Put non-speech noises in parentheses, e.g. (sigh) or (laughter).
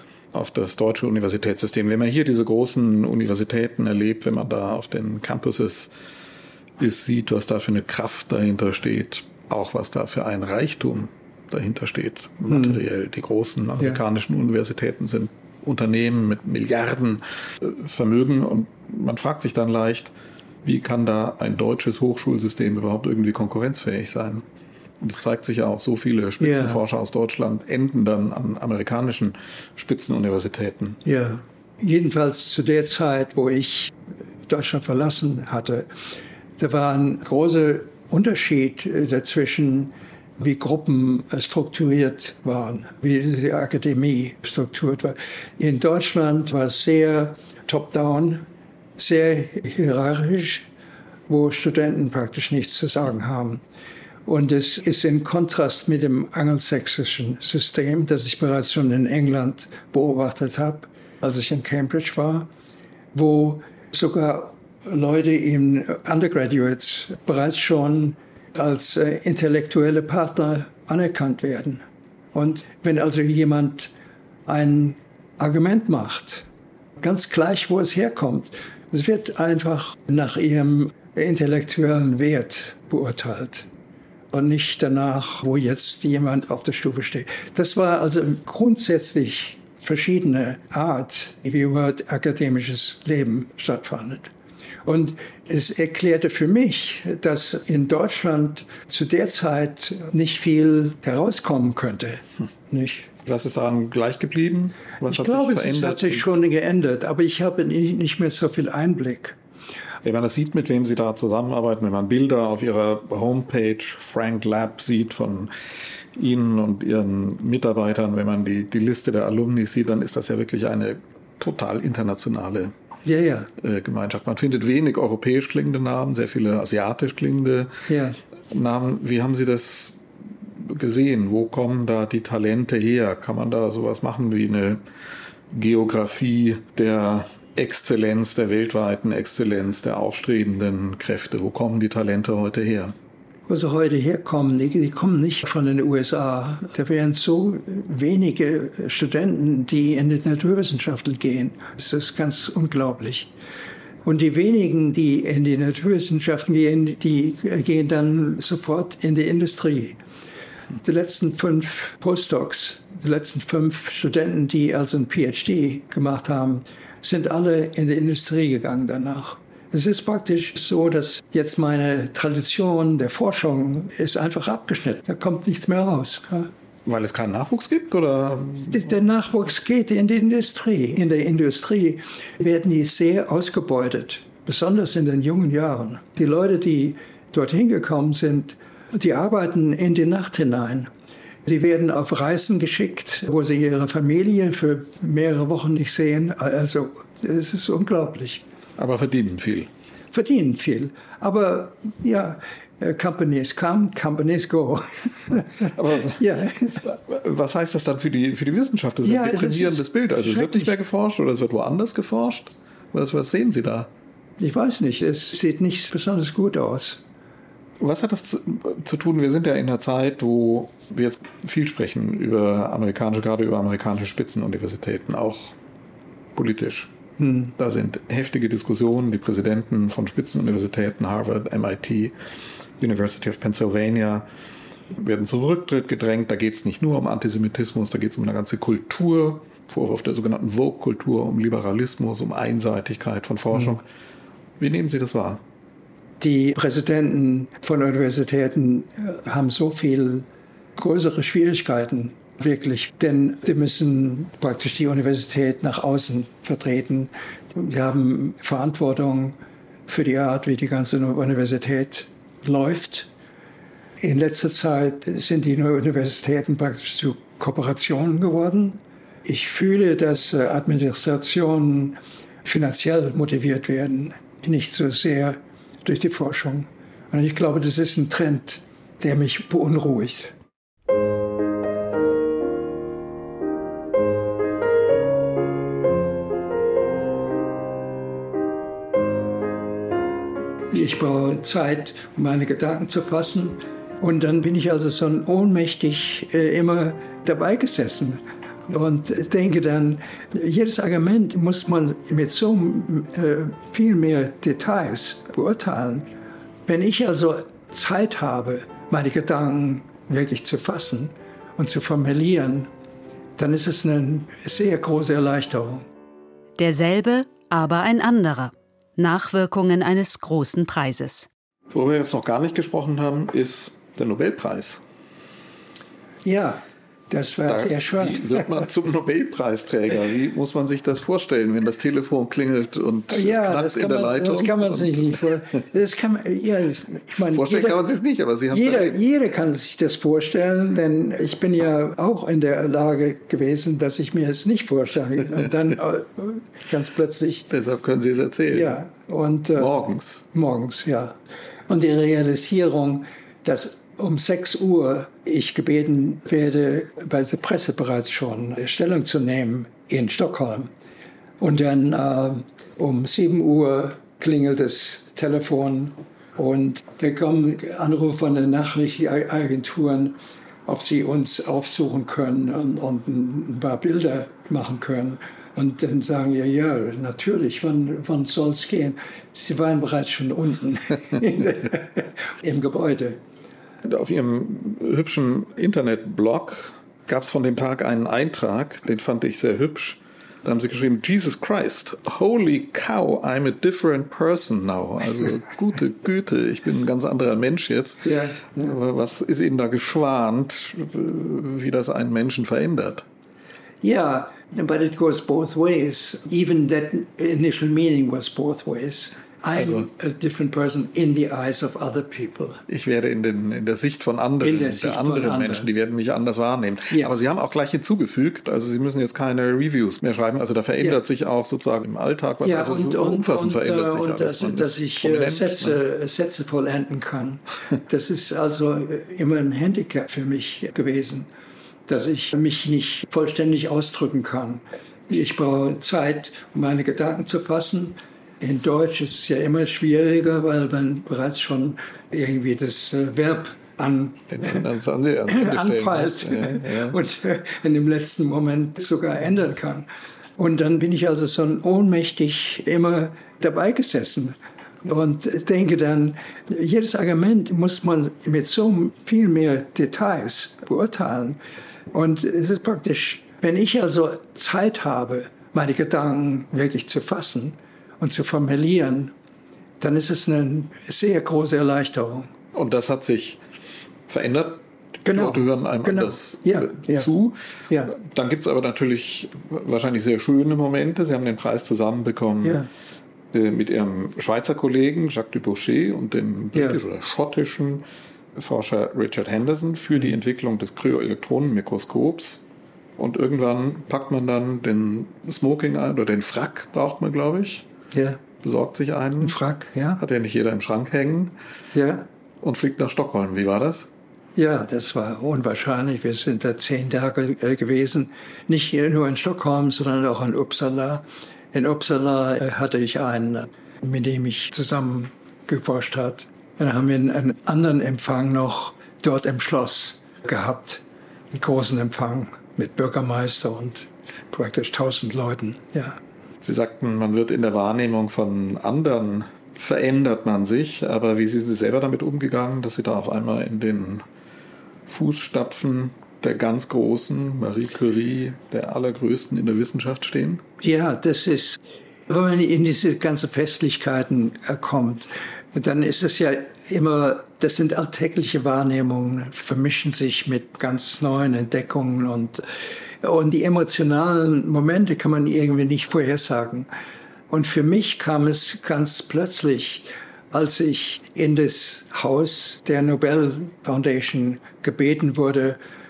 auf das deutsche Universitätssystem. Wenn man hier diese großen Universitäten erlebt, wenn man da auf den Campuses ist, sieht, was da für eine Kraft dahinter steht, auch was da für ein Reichtum dahinter steht, materiell. Hm. Die großen amerikanischen ja. Universitäten sind Unternehmen mit Milliarden äh, Vermögen und man fragt sich dann leicht, wie kann da ein deutsches Hochschulsystem überhaupt irgendwie konkurrenzfähig sein? Und es zeigt sich ja auch, so viele Spitzenforscher ja. aus Deutschland enden dann an amerikanischen Spitzenuniversitäten. Ja, jedenfalls zu der Zeit, wo ich Deutschland verlassen hatte, da war ein großer Unterschied äh, dazwischen, wie Gruppen äh, strukturiert waren, wie die Akademie strukturiert war. In Deutschland war es sehr top-down, sehr hierarchisch, wo Studenten praktisch nichts zu sagen haben. Und es ist in Kontrast mit dem angelsächsischen System, das ich bereits schon in England beobachtet habe, als ich in Cambridge war, wo sogar Leute in Undergraduates bereits schon als äh, intellektuelle Partner anerkannt werden. Und wenn also jemand ein Argument macht, ganz gleich, wo es herkommt, es wird einfach nach ihrem intellektuellen Wert beurteilt. Und nicht danach, wo jetzt jemand auf der Stufe steht. Das war also grundsätzlich verschiedene Art, wie überhaupt akademisches Leben stattfindet. Und es erklärte für mich, dass in Deutschland zu der Zeit nicht viel herauskommen könnte. Nicht? Was ist daran gleich geblieben? Was ich hat glaube, sich verändert? es hat sich schon geändert, aber ich habe nicht mehr so viel Einblick. Wenn man das sieht, mit wem Sie da zusammenarbeiten, wenn man Bilder auf Ihrer Homepage Frank Lab sieht von Ihnen und Ihren Mitarbeitern, wenn man die, die Liste der Alumni sieht, dann ist das ja wirklich eine total internationale ja, ja. Äh, Gemeinschaft. Man findet wenig europäisch klingende Namen, sehr viele asiatisch klingende ja. Namen. Wie haben Sie das gesehen? Wo kommen da die Talente her? Kann man da sowas machen wie eine Geografie der Exzellenz, der weltweiten Exzellenz, der aufstrebenden Kräfte? Wo kommen die Talente heute her? Wo sie heute herkommen, die, die kommen nicht von den USA. Da wären so wenige Studenten, die in die Naturwissenschaften gehen. Das ist ganz unglaublich. Und die wenigen, die in die Naturwissenschaften gehen, die gehen dann sofort in die Industrie. Die letzten fünf Postdocs, die letzten fünf Studenten, die also ein PhD gemacht haben, sind alle in die Industrie gegangen danach. Es ist praktisch so, dass jetzt meine Tradition der Forschung ist einfach abgeschnitten. Da kommt nichts mehr raus. Weil es keinen Nachwuchs gibt, oder? Der Nachwuchs geht in die Industrie. In der Industrie werden die sehr ausgebeutet, besonders in den jungen Jahren. Die Leute, die dorthin gekommen sind, die arbeiten in die Nacht hinein. Sie werden auf Reisen geschickt, wo sie ihre Familie für mehrere Wochen nicht sehen. Also, es ist unglaublich. Aber verdienen viel. Verdienen viel. Aber ja, äh, Companies come, companies go. (laughs) Aber ja. was heißt das dann für die, für die Wissenschaft? Das ist ja, ein deprimierendes Bild. Also es wird nicht mehr geforscht oder es wird woanders geforscht. Was, was sehen Sie da? Ich weiß nicht. Es sieht nicht besonders gut aus. Was hat das zu, zu, tun? Wir sind ja in einer Zeit, wo wir jetzt viel sprechen über amerikanische, gerade über amerikanische Spitzenuniversitäten, auch politisch. Hm. Da sind heftige Diskussionen. Die Präsidenten von Spitzenuniversitäten, Harvard, MIT, University of Pennsylvania, werden zum Rücktritt gedrängt. Da geht es nicht nur um Antisemitismus, da geht es um eine ganze Kultur, Vorwurf der sogenannten Vogue-Kultur, um Liberalismus, um Einseitigkeit von Forschung. Hm. Wie nehmen Sie das wahr? Die Präsidenten von Universitäten äh, haben so viel größere Schwierigkeiten, wirklich, denn sie müssen praktisch die Universität nach außen vertreten. Sie haben Verantwortung für die Art, wie die ganze Universität läuft. In letzter Zeit sind die Universitäten praktisch zu Kooperationen geworden. Ich fühle, dass äh, Administrationen finanziell motiviert werden, nicht so sehr durch die Forschung. Und ich glaube, das ist ein Trend, der mich beunruhigt. Ich brauche Zeit, um meine Gedanken zu fassen. Und dann bin ich also so ohnmächtig äh, immer dabei gesessen und denke dann, jedes Argument muss man mit so äh, viel mehr Details beurteilen. Wenn ich also Zeit habe, meine Gedanken wirklich zu fassen und zu formulieren, dann ist es eine sehr große Erleichterung. Derselbe, aber ein anderer. Nachwirkungen eines großen Preises. Worüber wir jetzt noch gar nicht gesprochen haben, ist der Nobelpreis. Ja, das war da, sehr schön. Wie wird man zum Nobelpreisträger? Wie muss man sich das vorstellen, wenn das Telefon klingelt und ja, knackt in der man, Leitung? Das kann man sich nicht vorstellen. Das kann man, ja, ich meine, vorstellen jeder, kann man sich nicht, aber Sie haben jeder, jeder kann sich das vorstellen, denn ich bin ja auch in der Lage gewesen, dass ich mir es nicht vorstelle. Und dann äh, ganz plötzlich. Deshalb können Sie es erzählen. Ja. Und, äh, morgens. Morgens, ja. Und die Realisierung, dass um 6 Uhr ich gebeten werde, bei der Presse bereits schon Stellung zu nehmen in Stockholm. Und dann äh, um 7 Uhr klingelt das Telefon und da kommen Anrufe von den Nachrichtenagenturen, ob sie uns aufsuchen können und, und ein paar Bilder machen können. Und dann sagen wir, ja, natürlich, wann, wann soll es gehen? Sie waren bereits schon unten (laughs) im Gebäude. Auf Ihrem hübschen Internetblog gab es von dem Tag einen Eintrag, den fand ich sehr hübsch. Da haben sie geschrieben, Jesus Christ, holy cow, I'm a different person now. Also (laughs) gute Güte, ich bin ein ganz anderer Mensch jetzt. Ja, ja. Was ist Ihnen da geschwant, wie das einen Menschen verändert? Yeah, but it goes both ways. Even that initial meaning was both ways. I'm also, a different person in the eyes of other people. Ich werde in, den, in der Sicht von anderen, in der, Sicht der anderen Menschen, anderen. die werden mich anders wahrnehmen. Ja. Aber Sie haben auch gleich hinzugefügt, also Sie müssen jetzt keine Reviews mehr schreiben. Also da verändert ja. sich auch sozusagen im Alltag was. Ja, also und, so umfassend und, verändert sich und alles. Dass, dass ich äh, Sätze, ne? Sätze vollenden kann. (laughs) Das ist also immer ein Handicap für mich gewesen, dass ich mich nicht vollständig ausdrücken kann. Ich brauche Zeit, um meine Gedanken zu fassen in Deutsch ist es ja immer schwieriger, weil man bereits schon irgendwie das äh, Verb an, (laughs) anpeilt ja, ja. (laughs) und äh, in dem letzten Moment sogar ändern kann. Und dann bin ich also so ohnmächtig immer dabei gesessen und denke dann, jedes Argument muss man mit so viel mehr Details beurteilen. Und es ist praktisch, wenn ich also Zeit habe, meine Gedanken wirklich zu fassen, und zu formulieren, dann ist es eine sehr große Erleichterung. Und das hat sich verändert. Genau. Die Leute hören einem genau. anders ja, ja. zu. Ja. Dann gibt es aber natürlich wahrscheinlich sehr schöne Momente. Sie haben den Preis zusammen bekommen ja. Äh, mit Ihrem Schweizer Kollegen Jacques Dubochet und dem britisch oder schottischen Forscher Richard Henderson für die Entwicklung des Kryoelektronenmikroskops. Und irgendwann packt man dann den Smoking ein oder den Frack braucht man, glaube ich. Ja. Besorgt sich einen. Ein Frack, ja. Hat ja nicht jeder im Schrank hängen. Ja. Und fliegt nach Stockholm. Wie war das? Ja, das war unwahrscheinlich. Wir sind da zehn Tage äh, gewesen. Nicht nur in Stockholm, sondern auch in Uppsala. In Uppsala äh, hatte ich einen, mit dem ich zusammen geforscht hat. Dann haben wir einen anderen Empfang noch dort im Schloss gehabt. Einen großen Empfang mit Bürgermeister und praktisch tausend Leuten, ja. Sie sagten, man wird in der Wahrnehmung von anderen verändert man sich, aber wie sind Sie selber damit umgegangen, dass Sie da auf einmal in den Fußstapfen der ganz Großen, Marie Curie, der Allergrößten in der Wissenschaft stehen? Ja, das ist, wenn man in diese ganzen Festlichkeiten äh, kommt, dann ist es ja immer, das sind alltägliche Wahrnehmungen, vermischen sich mit ganz neuen Entdeckungen und und die emotionalen Momente kann man irgendwie nicht vorhersagen. Und für mich kam es ganz plötzlich, als ich in das Haus der Nobel Foundation gebeten wurde,